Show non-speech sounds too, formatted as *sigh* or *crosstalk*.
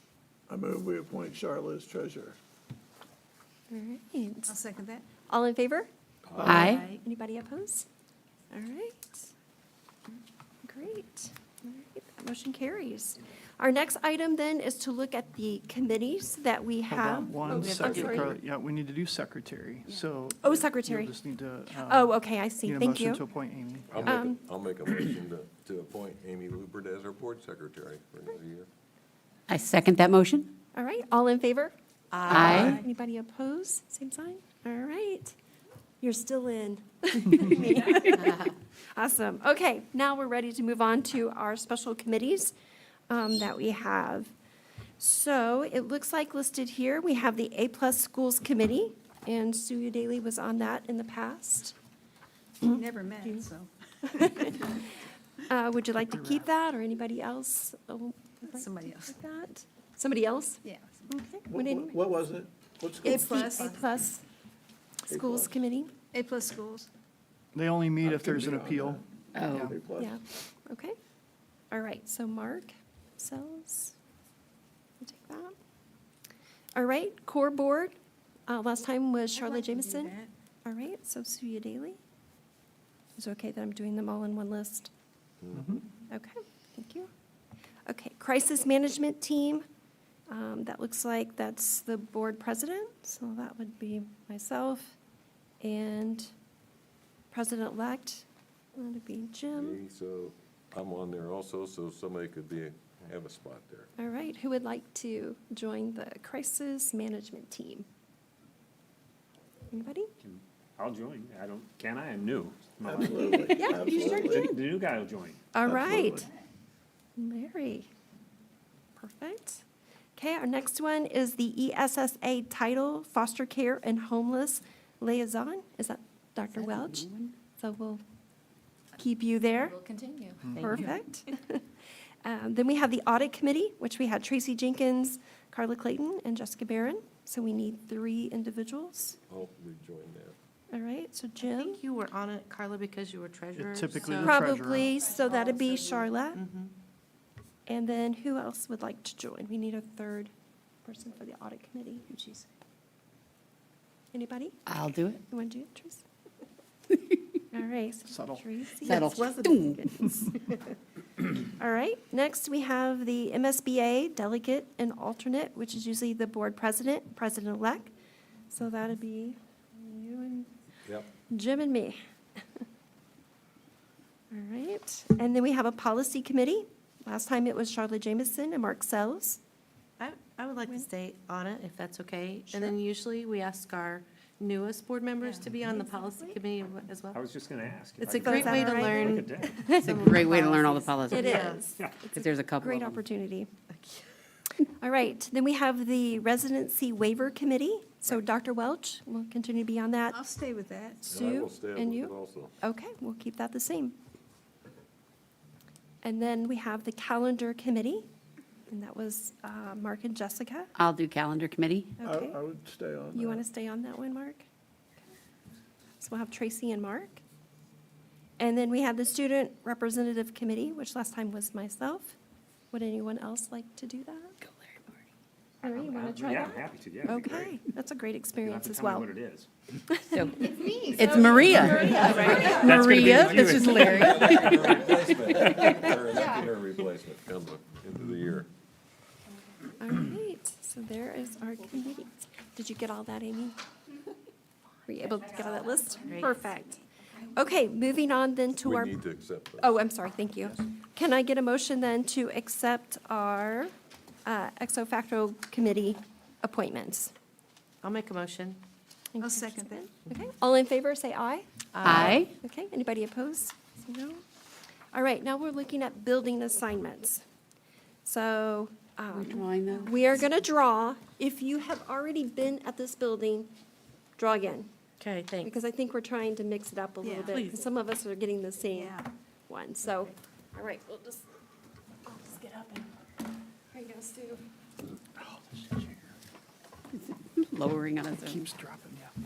I move we appoint Charlotte as treasurer. All right. I'll second that. All in favor? Aye. Anybody opposed? All right. Great. All right, that Motion carries. Our next item then is to look at the committees that we Hold on have. Oh, One I'm second, sorry. Carla. yeah, we need to do secretary, so. Oh, you'll secretary. just need to. uh, Oh, okay, I see. need a Thank motion To you. appoint Amy. I'll make, Um, a- I'll make a motion to, to appoint Amy Lupert as our board secretary for another year. I second that motion. All right, all in favor? Aye. Anybody opposed? Same sign? All right. You're still in. *laughs* Awesome. Okay, now we're ready to move on to our special committees um, that we have. So it looks like listed here, we have the A-plus Schools Committee, and Sue Daly was on that in the past. Mm-hmm. Never met, so. Uh, Would you like to keep that, or anybody else? uh, would like Somebody to else. keep that? Somebody else? Yeah. Okay. What would any- what was it? What's It's the plus. A-plus Schools Committee. A-plus schools. They only meet if can there's be an on appeal. Oh, A plus? Yeah, okay. All right, so Mark, sells. we'll take that. All right, core board, uh, last time was I'd Charlotte like to do Jameson. that. All right, so Suya Daly. Is it okay that I'm doing them all in one list? Okay, thank you. Okay, crisis management team, um, that looks like that's the board president, so that would be myself. And president-elect, that would be Jim. Me, So I'm on there also, so somebody could be, have a spot there. All right, who would like to join the crisis management team? Anybody? I'll join. I don't, can I? I'm new. My wife- Absolutely. *laughs* Yeah, you sure absolutely. The the new guy will join. All right. Absolutely. Mary. Perfect. Okay, our next one is the E ESSA title, Foster Care and Homeless Liaison. Is that Dr. Welch? So we'll keep you there. We'll continue. Perfect. *laughs* Um, Then we have the Audit Committee, which we had Tracy Jenkins, Carla Clayton, and Jessica Barron. So we need three individuals. I'll rejoin Oh, that. All right, so I Jim, think you were on it, Carla, because you were treasurer. typically so- the treasurer. Mm-hmm. probably, so that'd be Also, you- Charlotte. And then who else would like to join? We need a third person for the audit committee. Anybody? I'll do it. You want to do it, *laughs* Teresa? All right. so Subtle. Tracy. Settle. Doom. Goodness. *laughs* All right, next we have the MSBA delegate and alternate, which is usually the board president, president-elect. So that'd be you and Yep. Jim and me. *laughs* All right, and then we have a policy committee. Last time it was Charlotte Jameson and Mark Sells. I, I would like to When- stay on it, if that's okay. And then usually we ask our newest board members to be on the policy committee as I well. was just gonna ask. if It's I a could great that way to all right? take a learn. day. It's a great way to learn all the policies. It is. Because there's a couple Great of them. opportunity. All right, then we have the residency waiver committee. So Dr. Welch will continue to be on that. I'll stay with that. And I Sue will stay and with it you? *laughs* also. Okay, we'll keep that the same. And then we have the calendar committee, and that was uh, Mark and Jessica. I'll do calendar committee. I Okay. I would stay on You want to that. stay on that one, Mark? So we'll have Tracy and Mark. And then we had the Student Representative Committee, which last time was myself. Would anyone else like to do that? Larry, you want to try Uh, Yeah, I'm that? happy to, yeah. that'd be great. Okay, that's a great You'll have experience to as tell me well. what it is. So It's Maria. That's gonna be Maria, my this new- is Larry. Electing her replacement. Her electing her replacement comes up into the year. All right, so there is our committee. Did you get all that, Amy? Were you able to get all that list? Perfect. Okay, moving on then to We our. need to accept that. Oh, I'm sorry, thank you. Can I get a motion then to accept our uh, ex officio committee appointments? I'll make a motion. Thank you, I'll second Jessica. Okay, all in favor, say aye. Aye. Okay, anybody opposed? Say No? All right, now we're looking at building assignments. So um, We're drawing those. we are going to draw. If you have already been at this building, draw again. Okay, thanks. Because I think we're trying to mix it up a Yeah. little bit. 'cause Please. Some of us are getting the same Yeah. one, so, all right, we'll just, I'll just get up and, here you go, Sue. Lowering on its own. dropping, yeah.